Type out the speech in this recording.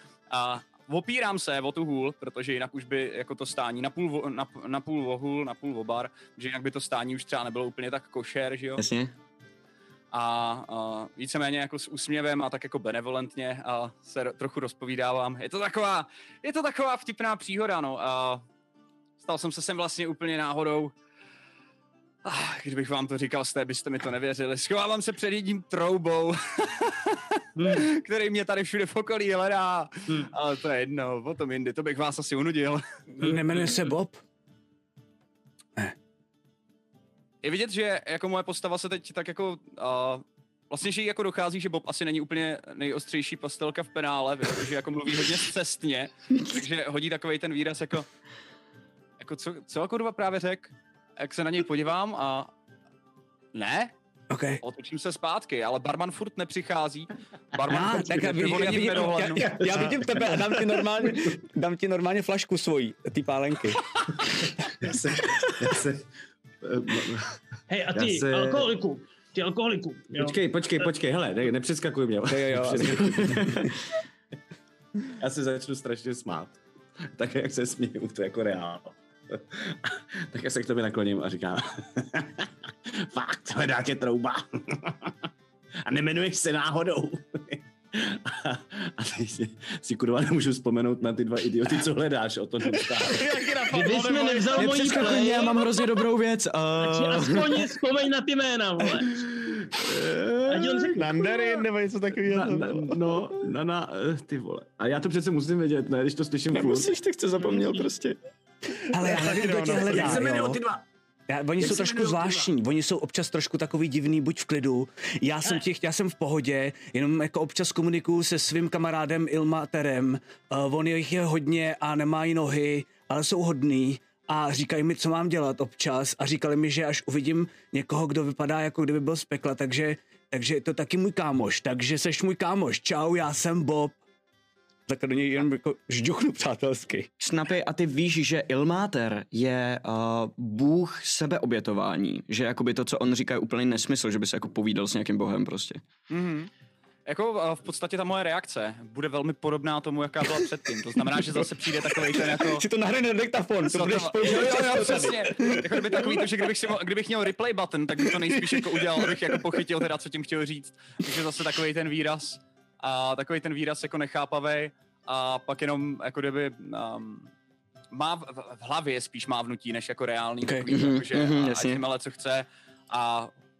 A opírám se o tu hůl, protože jinak už by jako to stání na půl, vo, na, na půl o hůl, na půl o bar, že jinak by to stání už třeba nebylo úplně tak košer, že jo? Jasně. A, a víceméně jako s úsměvem a tak jako benevolentně a se ro- trochu rozpovídávám. Je to taková, je to taková vtipná příhoda, no. A stal jsem se sem vlastně úplně náhodou. Ah, kdybych vám to říkal, jste byste mi to nevěřili. Schovávám se před jedním troubou, který mě tady všude v okolí hledá. Ale to je jedno, o tom jindy, to bych vás asi unudil. Nemenuje se Bob? Je vidět, že jako moje postava se teď tak jako uh, vlastně, že jí jako dochází, že Bob asi není úplně nejostřejší pastelka v penále, protože jako mluví hodně cestně, takže hodí takový ten výraz jako, jako co, co kurva právě řek, jak se na něj podívám a ne, Okay. otočím se zpátky, ale barman furt nepřichází. Barman Ah, furt tak já, vidím, já, vidím, já, já, já vidím tebe a dám ti normálně, dám ti normálně flašku svojí, ty pálenky. Já se, já se, Hej, a ty, se- alkoholiku, ty alkoholiku, jo. Počkej, počkej, počkej, hele, ne, nepředskakuj mě. Jo, jo, jo. Já se začnu strašně smát. Tak jak se směju, to je jako reál. tak já se k tobě nakloním a říkám, fakt, hledá tě trouba. a nemenuješ se náhodou. A teď si, si kurva nemůžu vzpomenout na ty dva idioty, co hledáš, o to neustále. Kdybys mi nevzal mojí play, já mám hrozně dobrou věc. Uh, aspoň vzpomeň na ty jména, vole. Ať on řekne, Nandarin nebo něco takového. Na, no, na, na, eh, ty vole. A já to přece musím vědět, ne, když to slyším furt. nemusíš, tak jsi zapomněl prostě. Ale já nevím, kdo tě hledá, Jak se jmenují ty dva? Já, oni Jak jsou trošku zvláštní, oni jsou občas trošku takový divný, buď v klidu. Já jsem těch, já jsem v pohodě, jenom jako občas komunikuju se svým kamarádem Ilmaterem. Uh, on jich je hodně a nemají nohy, ale jsou hodný a říkají mi, co mám dělat občas a říkali mi, že až uvidím někoho, kdo vypadá jako kdyby byl z pekla, takže, takže je to taky můj kámoš, takže seš můj kámoš, čau, já jsem Bob. Tak do něj jenom jako žduchnu přátelsky. Snapy, a ty víš, že Ilmáter je uh, bůh sebeobětování, že jakoby to, co on říká, je úplný nesmysl, že by se jako povídal s nějakým bohem prostě. Mhm. Jako a v podstatě ta moje reakce bude velmi podobná tomu, jaká byla předtím. To znamená, že zase přijde takový ten jako... Si to nahraje na diktafon, to budeš používat jo, jo, jo, přesně. Jako kdyby takový to, že kdybych, si, mo- kdybych měl replay button, tak bych to nejspíš jako udělal, abych jako pochytil teda, co tím chtěl říct. Takže zase takový ten výraz a takový ten výraz jako nechápavý a pak jenom jako kdyby um, má v, v, v hlavě spíš mávnutí, než jako reálný. Okay. Takový, Mhm, jako, že mhm, a, jasně. si mele, co chce a